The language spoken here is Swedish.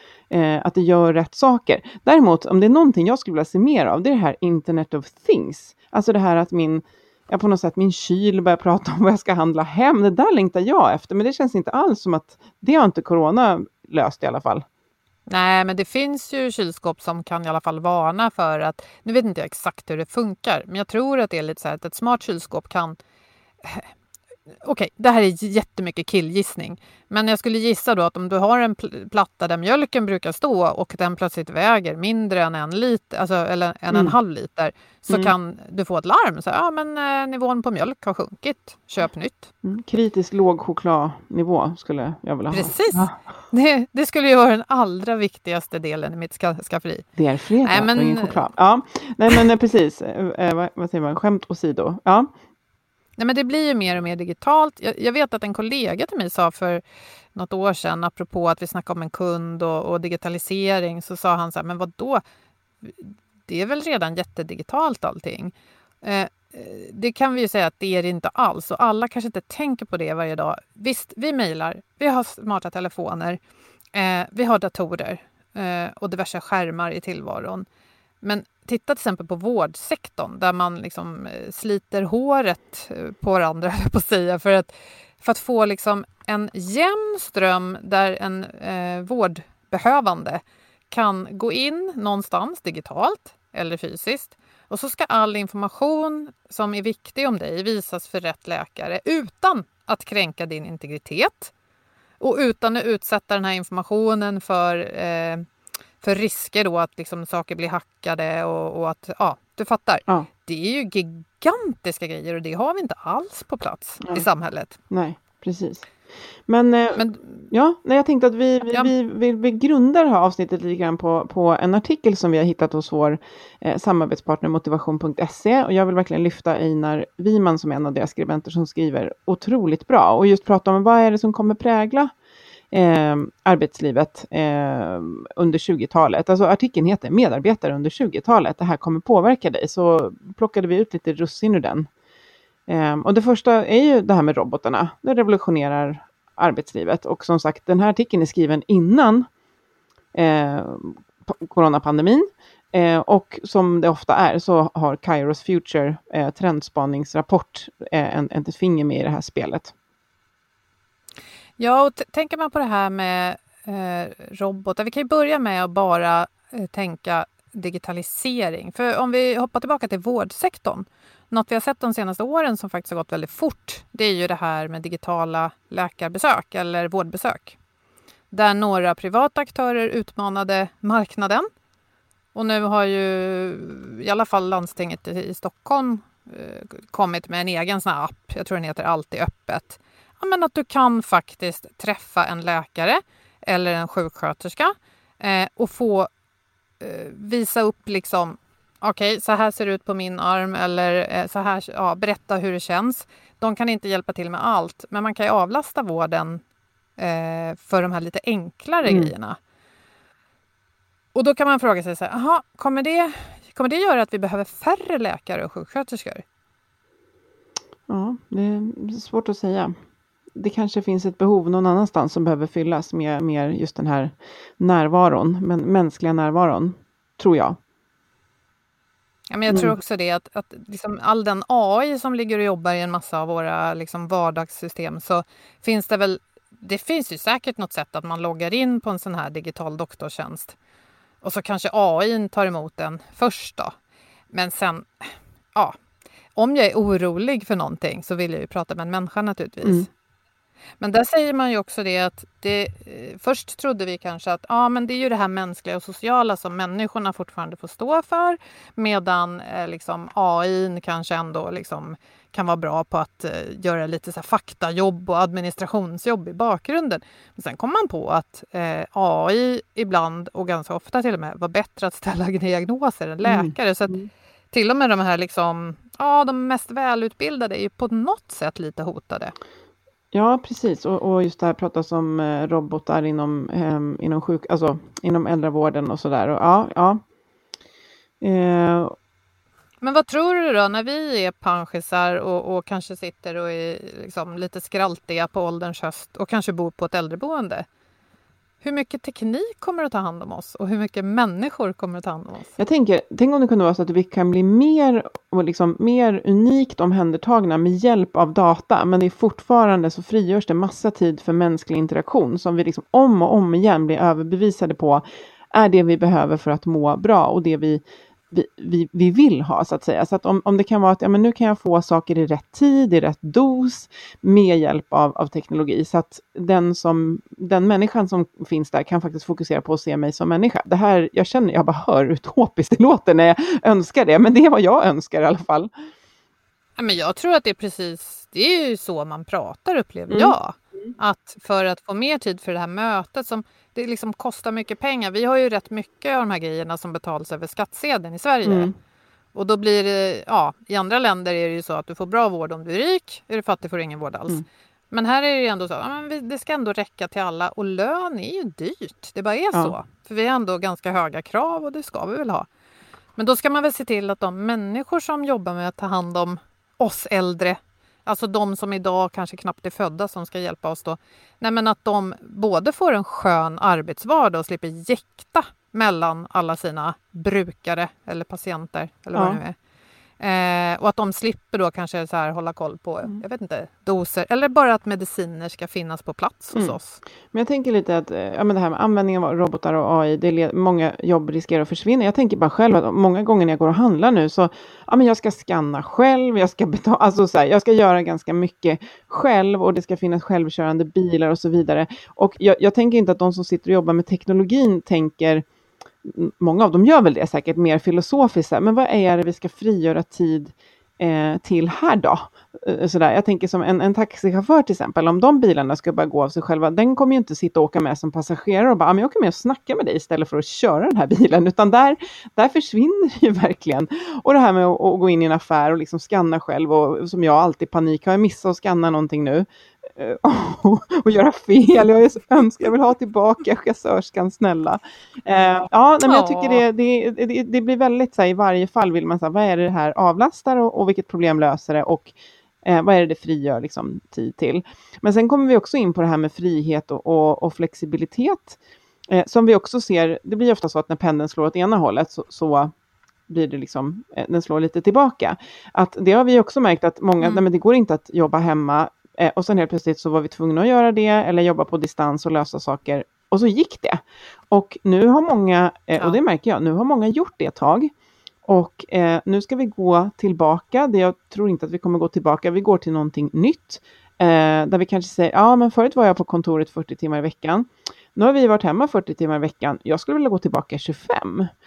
eh, att det gör rätt saker. Däremot, om det är någonting jag skulle vilja se mer av, det är det här Internet of Things. Alltså det här att min, ja, på något sätt min kyl börjar prata om vad jag ska handla hem. Det där längtar jag efter, men det känns inte alls som att det har inte corona löst i alla fall. Nej, men det finns ju kylskåp som kan i alla fall varna för att, nu vet inte jag exakt hur det funkar, men jag tror att det är lite så här att ett smart kylskåp kan Okej, okay, det här är jättemycket killgissning. Men jag skulle gissa då att om du har en platta där mjölken brukar stå och den plötsligt väger mindre än en liter, alltså, eller en, mm. en halv liter, så mm. kan du få ett larm. Så, ja, men eh, nivån på mjölk har sjunkit, köp nytt. Mm. Kritiskt låg chokladnivå skulle jag vilja ha. Precis! Ja. Det, det, skulle ju vara den allra viktigaste delen i mitt ska, skafferi. Det är fredag Nej, men, och ingen choklad. Ja, nej men eh, precis, eh, eh, vad, vad säger man, skämt åsido. Ja. Nej, men det blir ju mer och mer digitalt. Jag, jag, vet att en kollega till mig sa för något år sedan, apropå att vi snackade om en kund och, och digitalisering, så sa han så här, men vad då? Det är väl redan jättedigitalt allting? Eh, det kan vi ju säga att det är det inte alls och alla kanske inte tänker på det varje dag. Visst, vi mejlar, vi har smarta telefoner, eh, vi har datorer eh, och diverse skärmar i tillvaron. Men titta till exempel på vårdsektorn där man liksom eh, sliter håret eh, på varandra, på att säga, för att, för att få liksom en jämn ström där en eh, vårdbehövande kan gå in någonstans digitalt eller fysiskt och så ska all information som är viktig om dig visas för rätt läkare utan att kränka din integritet och utan att utsätta den här informationen för eh, för risker då att liksom saker blir hackade och, och att, ja, du fattar. Ja. Det är ju gigantiska grejer och det har vi inte alls på plats Nej. i samhället. Nej, precis. Men, eh, Men ja, nej, jag tänkte att vi, vi, ja. vi, vi, vi, grundar det här avsnittet lite grann på, på en artikel som vi har hittat hos vår eh, samarbetspartner motivation.se och jag vill verkligen lyfta Einar Wiman som är en av deras skribenter som skriver otroligt bra och just prata om vad är det som kommer prägla eh, arbetslivet eh, under 20-talet. Alltså artikeln heter Medarbetare under 20-talet. Det här kommer påverka dig. Så plockade vi ut lite russin ur den. Eh, och det första är ju det här med robotarna. Det revolutionerar arbetslivet. Och som sagt, den här artikeln är skriven innan eh, coronapandemin. Eh, och som det ofta är så har Kairos Future eh, trendspaningsrapport eh, en, ett finger med i det här spelet. Ja, och tänker man på det här med eh, robotar, vi kan ju börja med att bara eh, tänka digitalisering. För om vi hoppar tillbaka till vårdsektorn, något vi har sett de senaste åren som faktiskt har gått väldigt fort, det är ju det här med digitala läkarbesök eller vårdbesök. Där några privata aktörer utmanade marknaden. Och nu har ju i alla fall landstinget i Stockholm eh, kommit med en egen sån app, jag tror den heter Alltid öppet, men att du kan faktiskt träffa en läkare eller en sjuksköterska eh, och få eh, visa upp liksom okej, okay, så här ser det ut på min arm eller eh, så här, ja, berätta hur det känns. De kan inte hjälpa till med allt, men man kan ju avlasta vården eh, för de här lite enklare mm. grejerna. Och då kan man fråga sig så här, aha, kommer det, kommer det göra att vi behöver färre läkare och sjuksköterskor? Ja, det är svårt att säga. Det kanske finns ett behov någon annanstans som behöver fyllas med mer just den här närvaron, men mänskliga närvaron, tror jag. Ja, men jag tror mm. också det att, att liksom all den AI som ligger och jobbar i en massa av våra liksom vardagssystem så finns det väl det finns ju säkert något sätt att man loggar in på en sån här digital doktortjänst och så kanske AI tar emot den först då. Men sen, ja, om jag är orolig för någonting så vill jag ju prata med en människa naturligtvis. Mm. Men där säger man ju också det att det, eh, först trodde vi kanske att ja, men det är ju det här mänskliga och sociala som människorna fortfarande får stå för medan eh, liksom, AI kanske ändå liksom, kan vara bra på att eh, göra lite så faktajobb och administrationsjobb i bakgrunden. Men sen kom man på att eh, AI ibland och ganska ofta till och med var bättre att ställa diagnoser än mm. läkare. Mm. Så att, mm. till och med de här liksom, ja, de mest välutbildade är ju på något sätt lite hotade. Ja, precis. Och, och just det här pratas om eh, robotar inom, eh, inom, sjuk, alltså, inom äldrevården och sådär. Ja, ja. Eh. Men vad tror du då när vi är panschisar och, och kanske sitter och är liksom lite skraltiga på ålderns höst och kanske bor på ett äldreboende? Hur mycket teknik kommer att ta hand om oss och hur mycket människor kommer att ta hand om oss? Jag tänker, tänk om det kunde vara så att vi kan bli mer, liksom, mer unikt omhändertagna med hjälp av data, men det är fortfarande så frigörs det massa tid för mänsklig interaktion som vi liksom om och om igen blir överbevisade på är det vi behöver för att må bra och det vi vi, vi, vi vill ha, så att säga. Så att om, om det kan vara att ja, men nu kan jag få saker i rätt tid, i rätt dos, med hjälp av, av teknologi, så att den, som, den människan som finns där kan faktiskt fokusera på att se mig som människa. Det här, jag känner, jag bara hör utopiskt det låter när jag önskar det, men det är vad jag önskar i alla fall. Ja, men jag tror att det är precis, det är ju så man pratar upplever mm. jag. Att för att få mer tid för det här mötet som det liksom kostar mycket pengar. Vi har ju rätt mycket av de här grejerna som betalas över skattsedeln i Sverige. Mm. Och då blir det, ja, i andra länder är det ju så att du får bra vård om du är rik. Är du fattig får du ingen vård alls. Mm. Men här är det ändå så att det ska ändå räcka till alla och lön är ju dyrt. Det bara är ja. så. För vi har ändå ganska höga krav och det ska vi väl ha. Men då ska man väl se till att de människor som jobbar med att ta hand om oss äldre Alltså de som idag kanske knappt är födda som ska hjälpa oss då. Nej men att de både får en skön arbetsvardag och slipper jäkta mellan alla sina brukare eller patienter eller vad ja. det nu är. Eh, och att de slipper då kanske så här hålla koll på mm. jag vet inte, doser eller bara att mediciner ska finnas på plats hos mm. oss. Men jag tänker lite att ja, men det här med användningen av robotar och AI, det många jobb riskerar att försvinna. Jag tänker bara själv att många gånger när jag går och handlar nu så ja, men jag ska skanna själv, jag ska, betala, alltså så här, jag ska göra ganska mycket själv och det ska finnas självkörande bilar och så vidare. Och jag, jag tänker inte att de som sitter och jobbar med teknologin tänker många av dem gör väl det säkert mer filosofiskt, men vad är det vi ska frigöra tid eh, till här då? Eh, sådär. Jag tänker som en, en taxichaufför till exempel, om de bilarna ska bara gå av sig själva, den kommer ju inte sitta och åka med som passagerare och bara, ah, men jag åker med och snackar med dig istället för att köra den här bilen, utan där, där försvinner det ju verkligen. Och det här med att, att gå in i en affär och liksom skanna själv och som jag alltid panik, har jag missat att skanna någonting nu? Och, och göra fel. Jag önskar, jag vill ha tillbaka kassörskan, snälla. Eh, ja, men jag tycker det, det, det, det blir väldigt så här, i varje fall vill man säga, vad är det här avlastar och, och vilket problem löser det och eh, vad är det det frigör liksom, tid till. Men sen kommer vi också in på det här med frihet och, och, och flexibilitet. Eh, som vi också ser, det blir ofta så att när pendeln slår åt ena hållet så, så blir det liksom, eh, den slår lite tillbaka. Att det har vi också märkt att många, mm. nej men det går inte att jobba hemma Eh, och sen helt plötsligt så var vi tvungna att göra det eller jobba på distans och lösa saker. Och så gick det. Och nu har många, eh, ja. och det märker jag, nu har många gjort det ett tag. Och eh, nu ska vi gå tillbaka. Det jag tror inte att vi kommer gå tillbaka. Vi går till någonting nytt. Eh, där vi kanske säger, ja men förut var jag på kontoret 40 timmar i veckan. Nu har vi varit hemma 40 timmar i veckan. Jag skulle vilja gå tillbaka 25.